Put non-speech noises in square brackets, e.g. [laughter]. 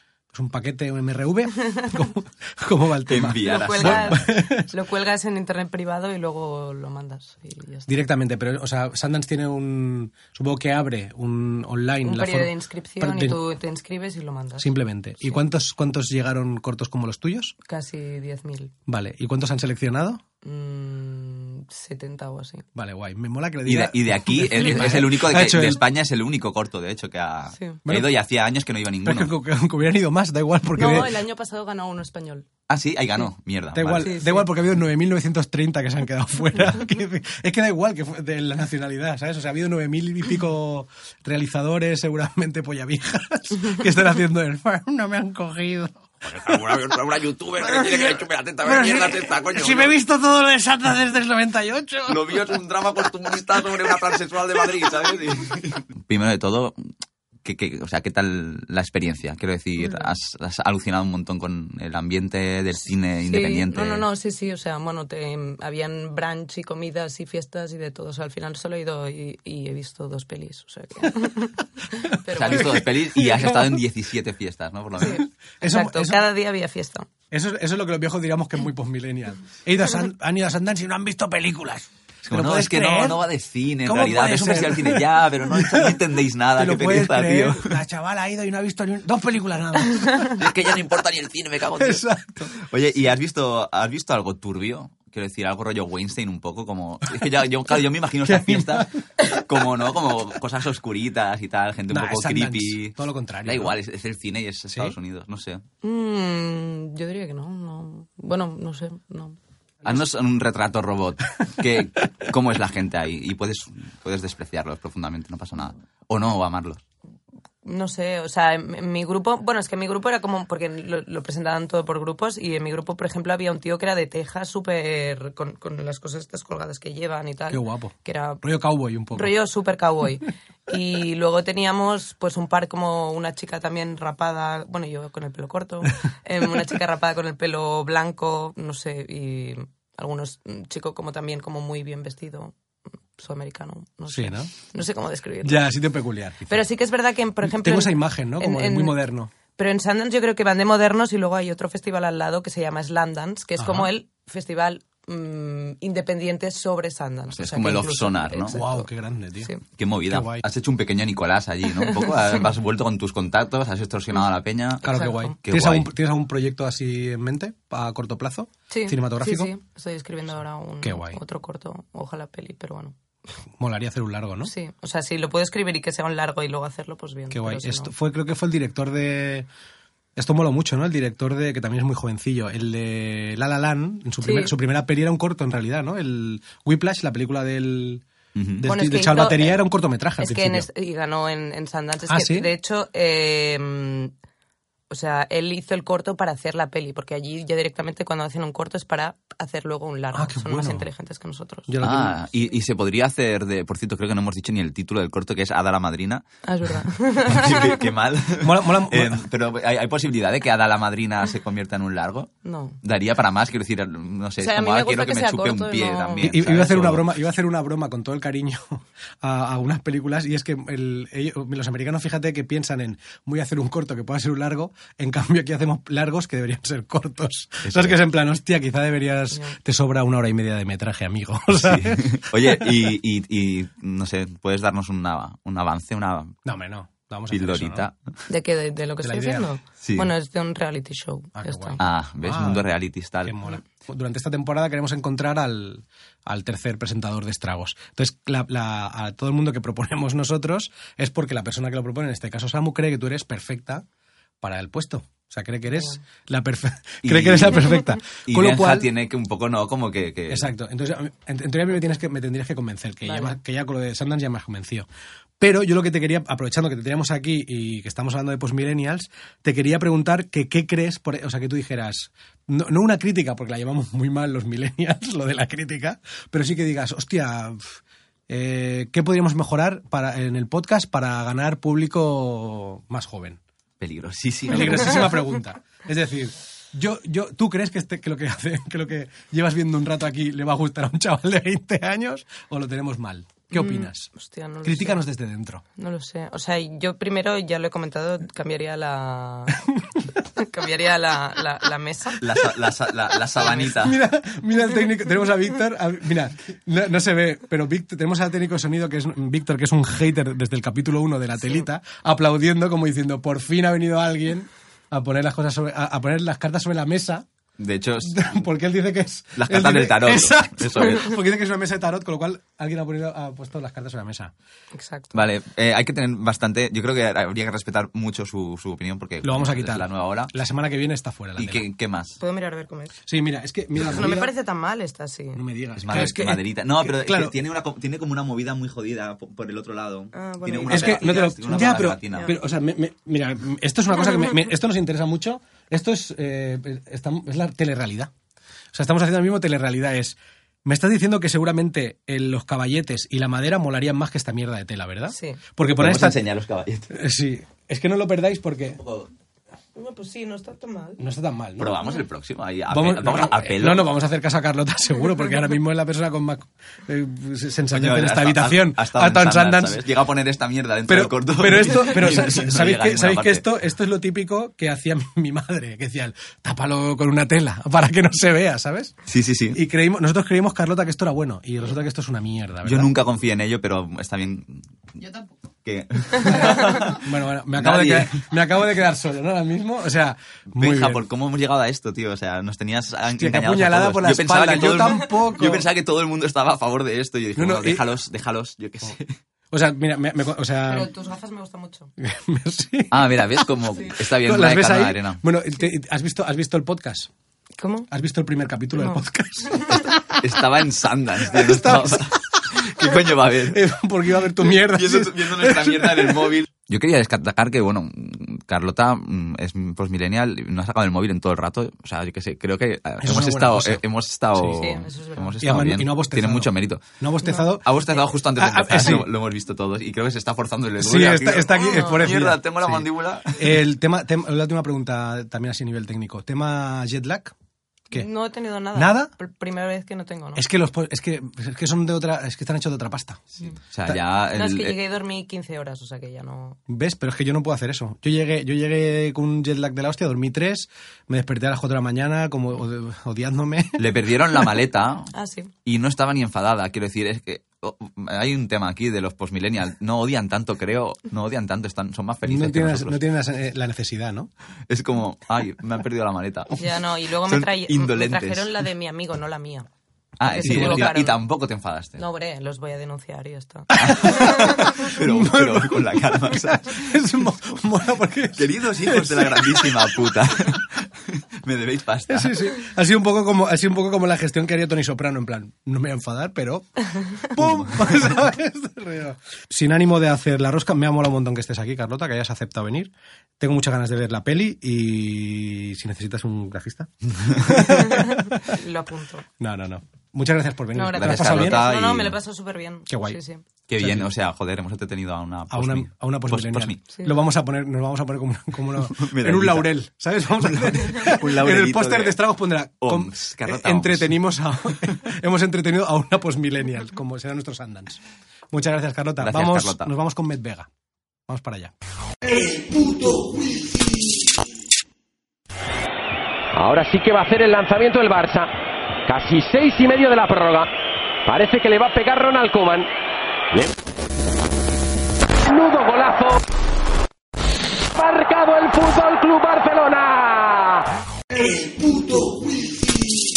es un paquete un [laughs] MRV? ¿Cómo, cómo va el tema? Enviar Lo a cuelgas, [laughs] lo cuelgas en internet privado y luego lo mandas. Y ya está. Directamente, pero, o sea, Sundance tiene un. Supongo que abre un online. Un la periodo for- de inscripción per- de- y tú te inscribes y lo mandas. Simplemente. ¿Y Sí. cuántos, cuántos llegaron cortos como los tuyos? Casi 10.000. Vale. ¿Y cuántos han seleccionado? Mm, 70 o así. Vale, guay. Me mola que lo Y de, diga. y de aquí es, flipa, es ¿eh? el único de, Ha que- hecho de él. España es el único corto de hecho que ha, Sí. que ha Bueno, ido y hacía años que no iba Pero ninguno. es [laughs] que, aunque hubieran ido más, da igual porque. No, de- el año pasado ganó uno español. Ah, sí, ahí ganó. Mierda. Da vale. igual, Sí, da sí. igual porque ha habido 9.930 que se han quedado [laughs] fuera. [laughs] Quiero decir, es que da igual que fue de la nacionalidad, ¿sabes? O sea, ha habido 9.000 y pico realizadores, seguramente pollavijas, [laughs] que están haciendo el farm. No me han cogido. Alguna, alguna youtuber que tiene que le chupe la teta, a ver, Pero si- [laughs] mierda teta, coño. si me he visto todo lo de Santa desde el 98. Lo mío es un drama costumbrista sobre una transexual de Madrid, ¿sabes? Y- Primero de todo, ¿qué, qué- o sea, ¿qué tal la experiencia? Quiero decir, Mm. has, has alucinado un montón con el ambiente del cine Sí, independiente. No, no, no, sí, sí, o sea, bueno, te- habían brunch y comidas y fiestas y de todo. O sea, al final solo he ido y, y he visto dos pelis, o [laughs] sea que... O Pero sea, has bueno, visto dos pelis y has estado en 17 fiestas, ¿no? Por lo menos. Eso- exacto, eso- cada día había fiesta. Eso, es- eso es lo que los viejos diríamos que Eh. es muy postmillennial. He ido a San- han ido a Sundance y no han visto películas. Es ¿Te como, lo no, puedes es que no, creer? no va de cine, en ¿Cómo realidad. puedes Es un festival de creer? cine ya, pero no, no entendéis nada, [laughs] ¿Te qué lo puedes pereza, tío. creer? La chavala ha ido y no ha visto ni un- dos películas nada más. [laughs] Es que ya no importa ni el cine, me cago en Dios. Exacto. [laughs] Oye, ¿y has visto, has visto algo turbio? Quiero decir, algo rollo Weinstein un poco, como... Es que ya, yo, claro, yo me imagino estas fiestas como, ¿no? Como cosas oscuritas y tal, gente un Nah, poco es Sundance, creepy. todo lo contrario, Da ¿no? igual, es, es el cine y es Estados Unidos, no sé. Mm, yo diría que no, no. Bueno, no sé, no. Haznos un retrato robot. Que, ¿Cómo es la gente ahí? Y puedes, puedes despreciarlos profundamente, no pasa nada. O no, o amarlos. No sé, o sea, en, en mi grupo, bueno, es que mi grupo era como, porque lo, lo presentaban todo por grupos, y en mi grupo, por ejemplo, había un tío que era de Texas, súper, con, con las cosas estas colgadas que llevan y tal. Qué guapo. Que era Rollo cowboy un poco. rollo super [laughs] cowboy. Y luego teníamos pues un par como una chica también rapada, bueno, yo con el [laughs] pelo corto, em, una chica rapada con el pelo blanco, no sé, y algunos mm, chico como también como muy bien vestido, mm, sudamericano, no Sí, sé. ¿no? No sé cómo describirlo. Ya, sitio peculiar. quizá. Pero sí que es verdad que, por ejemplo... Tengo en- esa imagen, ¿no? Como de muy moderno. Pero en Sundance yo creo que van de modernos y luego hay otro festival al lado que se llama Slandance, que es Ajá. como el festival mm, independiente sobre Sundance. O sea, es como que el incluso- Off-Sonar, ¿no? Exacto. Wow, qué grande, tío. Sí. Qué movida. Qué guay. has hecho un pequeño Nicolás allí, ¿no? [laughs] Un poco, has, has vuelto con tus contactos, has extorsionado a la peña. Claro, qué Exacto. guay. Qué ¿Tienes, guay. Algún, tienes algún proyecto así en mente a corto plazo? Sí, ¿Cinematográfico? Sí, sí. Estoy escribiendo ahora un Qué guay. otro corto, ojalá peli, pero bueno. Molaría hacer un largo, ¿no? Sí, o sea, si lo puedo escribir y que sea un largo y luego hacerlo, pues bien. Qué guay. pero si Esto no- fue, creo que fue el director de. Esto moló mucho, ¿no? El director de, que también es muy jovencillo, el de La La Land, en su, Sí. primer- su primera peli era un corto en realidad, ¿no? El Whiplash, la película del, del, Bueno, es del que chaval hizo- eh, batería, era un cortometraje Es al que en principio. es- y ganó en, en Sundance. Es Ah, que, ¿sí? De hecho, eh, o sea, él hizo el corto para hacer la peli, porque allí ya directamente cuando hacen un corto es para hacer luego un largo. Ah, qué Son más bueno. inteligentes que nosotros. Yo lo tengo- Ah, y, y se podría hacer de. Por cierto, creo que no hemos dicho ni el título del corto, que es Ada la [laughs] Madrina. [laughs] Ah, es verdad. qué, qué mal. Mola- mola- mola. Eh, pero hay, hay posibilidad de que Ada la Madrina se convierta en un largo. No. Daría para más, quiero decir, no sé, O sea, es a como, mí me ah, quiero gusta que, que me sea chupe un corto, pie no- también. I- i- iba a ¿sabes? hacer una O- broma iba a hacer una broma con todo el cariño [laughs] a, a unas películas y es que el- ellos- los americanos fíjate que piensan en voy a hacer un corto que pueda ser un largo en cambio aquí hacemos largos que deberían ser cortos sabes que es en plan hostia quizá deberías te sobra una hora y media de metraje amigo [laughs] ¿sabes? [laughs] Oye, y, y- y, no sé, puedes darnos una, un avance, una no hombre no vamos a hacer eso, ¿no? pildorita. ¿De qué? ¿De, de lo que ¿De la estoy idea? haciendo? Sí. Bueno, es de un reality show. Ah, ya qué está. guay. Ah, ¿ves? Ah. Mundo reality tal. Qué mola. Durante esta temporada queremos encontrar al, al tercer presentador de estragos. Entonces, la- la- a todo el mundo que proponemos nosotros es porque la persona que lo propone, en este caso Samu, cree que tú eres perfecta para el puesto. O sea, cree que eres la, perfe- Y- [laughs] cree que eres la perfecta. Y Con lo Benja cual, tiene que un poco, no, como que... que- Exacto. Entonces, a mí- en, en teoría a mí me, tienes que, me tendrías que convencer, que, Vale. ya, me- que ya con lo de Sundance ya me has convencido. Pero yo lo que te quería, aprovechando que te teníamos aquí y que estamos hablando de postmillennials, te quería preguntar que qué crees, por, o sea, que tú dijeras, no, no una crítica, porque la llevamos muy mal los millennials, [laughs] lo de la crítica, pero sí que digas, hostia, pf, eh, ¿qué podríamos mejorar para, en el podcast para ganar público más joven? Peligrosísimo. Peligrosísima pregunta. Es decir, yo, yo, ¿tú crees que, este, que, lo que, hace, que lo que llevas viendo un rato aquí le va a gustar a un chaval de 20 años o lo tenemos mal? ¿Qué opinas? Mm, Hostia, no lo Critícanos desde dentro. sé. No lo sé. O sea, yo primero, ya lo he comentado, [laughs] cambiaría la. cambiaría la, la, la mesa. La, sa- la sa- la- la [laughs] sabanita. Mira, mira el técnico. Tenemos a Víctor. a- mira, no, no se ve, pero Víctor, tenemos al técnico de sonido que es Víctor, que es un hater desde el capítulo 1 de la telita, aplaudiendo como diciendo, por fin ha venido alguien a poner las cosas sobre- a- a poner las cartas sobre la mesa. De hecho, [laughs] es- Porque él dice que es. Las él cartas dice- del tarot. Exacto. Eso es. [laughs] Porque dice que es una mesa de tarot, con lo cual alguien ha, ponido- ha puesto las cartas en la mesa. Exacto. vale, eh, hay que tener bastante... Yo creo que habría que respetar mucho su, su opinión porque... Lo vamos a es quitar. La nueva hora. La semana que viene está fuera. La ¿Y tele. qué, qué más? Puedo mirar a ver cómo es. Sí, mira, es que. Mira, la No me movida- parece tan mal esta, sí. No me digas. Es Claro, es que- maderita. No, pero es que claro. tiene, una, co- tiene como una movida muy jodida po- por el otro lado. Ah, bueno, tiene y- una Es que no te lo. tiene una Ya, mala pero, gelatina. pero, O sea, me- me- mira, esto es una cosa que. me- me- esto nos interesa mucho. Esto es. eh, esta- es la telerrealidad. O sea, estamos haciendo ahora mismo telerrealidad. Es. Me estás diciendo que seguramente eh, los caballetes y la madera molarían más que esta mierda de tela, ¿verdad? Sí. Porque poner Podemos esta. enseñar los caballetes. Eh, Sí. Es que no lo perdáis porque No, pues sí, no está tan mal. no está tan mal. ¿no? Probamos el próximo. ahí, a pe- vamos a- a eh, pelo. no, no, vamos a hacer caso a Carlota, [laughs] seguro, porque ahora mismo es la persona con más eh, sensatez Coño, en esta hasta- habitación. Ah, ha- ha estado Ha estado en Sundance, Sundance. ¿sabes? Llega a poner esta mierda dentro Pero, del cordón. pero esto, pero Y sa- [laughs] no- sa- no sabéis, llega a que, ninguna sabéis que parte. esto, esto es lo típico que hacía mi- mi madre, que decía, tápalo con una tela [laughs] para que no se vea, ¿sabes? Sí, sí, sí. Y creímos, nosotros creímos, Carlota, que esto era bueno, y resulta que esto es una mierda, ¿verdad? Yo nunca confié en ello, pero está bien Yo tampoco. [laughs] que... Bueno, bueno, me acabo, de Nadie. quedar, me acabo de quedar solo, ¿no? Ahora mismo, o sea, muy Benja, bien. por cómo hemos llegado a esto, tío. O sea, nos tenías qué engañados a puñalada todos. por la yo pensaba espalda, que todo yo el mundo- tampoco. Yo pensaba que todo el mundo estaba a favor de esto. Yo dije, No, no, bueno, y- Oh. déjalos, déjalos, yo qué sé. O sea, mira, me- me- o sea... Pero tus gafas me gustan mucho. [laughs] sí. Ah, mira, ves cómo está bien No, una ¿Las de ves cada ahí? arena. Bueno, te- ¿has, visto, ¿has visto el podcast? ¿Cómo? ¿Has visto el primer capítulo No. del podcast? [laughs] Estaba en Sundance, tío, no estaba- [laughs] ¿Qué coño va a haber? Eh, Porque iba a ver tu mierda. Viendo, viendo nuestra mierda en el móvil. Yo quería destacar que, bueno, Carlota mm, es postmillennial, no ha sacado el móvil en todo el rato. O sea, yo qué sé, creo que eh, es una hemos buena estado, cosa. eh, hemos estado, Sí, sí, eso es verdad. hemos Y estado además- bien. y no ha bostezado. Tiene mucho mérito. [laughs] No ha bostezado. Ha bostezado justo antes de Ah, ah, empezar, sí. lo, lo hemos visto todos. Y creo que se está forzando el Sí, está, está aquí, es por Mierda, tengo la Sí. mandíbula. El tema, tem- la última pregunta también así a nivel técnico. ¿Tema jet lag? ¿Qué? No he tenido nada. ¿Nada? Pr- primera vez que no tengo, ¿no? Es que los po- es que, es que son de otra, es que están hechos de otra pasta. O sea, ya... No, es el- eh, que llegué y dormí 15 horas, o sea que ya no... ¿Ves? Pero es que yo no puedo hacer eso. Yo llegué, yo llegué con un jet lag de la hostia, dormí tres, me desperté a las cuatro de la mañana, como odi- odiándome. le perdieron la [laughs] maleta Ah, sí. y no estaba ni enfadada. Quiero decir, es que oh, hay un tema aquí de los postmillennials. No odian tanto, creo. No odian tanto, están, son más felices No que tienes, nosotros. no tienes la- la necesidad, ¿no? Es como, ay, me han perdido la maleta. [laughs] Ya no, y luego me, Son traje- me indolentes. trajeron la de mi amigo, no la mía. Ah, que sí, se es verdad. equivocaron. y tampoco te enfadaste. No, hombre, los voy a denunciar y ya está. [laughs] Pero, pero con la calma. o sea, Es mo- mola porque... Queridos hijos de la grandísima puta, [laughs] me debéis pasta. Sí, sí. Ha sido un poco como, ha sido un poco como la gestión que haría Tony Soprano, en plan, no me voy a enfadar, pero ¡pum! [laughs] ¿Sabes? Río. Sin ánimo de hacer la rosca, me ha molado un montón que estés aquí, Carlota, que hayas aceptado venir. Tengo muchas ganas de ver la peli y si necesitas un grafista. Lo apunto. No, no, no. Muchas gracias por venir. No, ¿Te lo has Gracias, pasado bien? Carlota. No, no, y- me lo paso súper bien. Qué guay. Sí, sí. Qué Sí, bien, sí. o sea, joder, hemos entretenido a una A una, postmi- a una pos- postmillennial. postmi. Sí. Lo vamos a poner, nos vamos a poner como, una- como [laughs] una- Me da en un risa. laurel, ¿sabes? Vamos a- [laughs] un en el laurelito póster de- de Estragos pondrá com- Oms, Carlota eh, entretenimos a, [laughs] hemos entretenido a una postmillennial, como será nuestro Sundance. Muchas gracias, Carlota. Gracias, vamos, Carlota. Nos vamos con Med Vega. Vamos para allá. Ahora sí que va a hacer el lanzamiento del Barça. Casi seis y medio de la prórroga. Parece que le va a pegar Ronald Koeman. Le- Nudo golazo. Marcado el Fútbol Club Barcelona.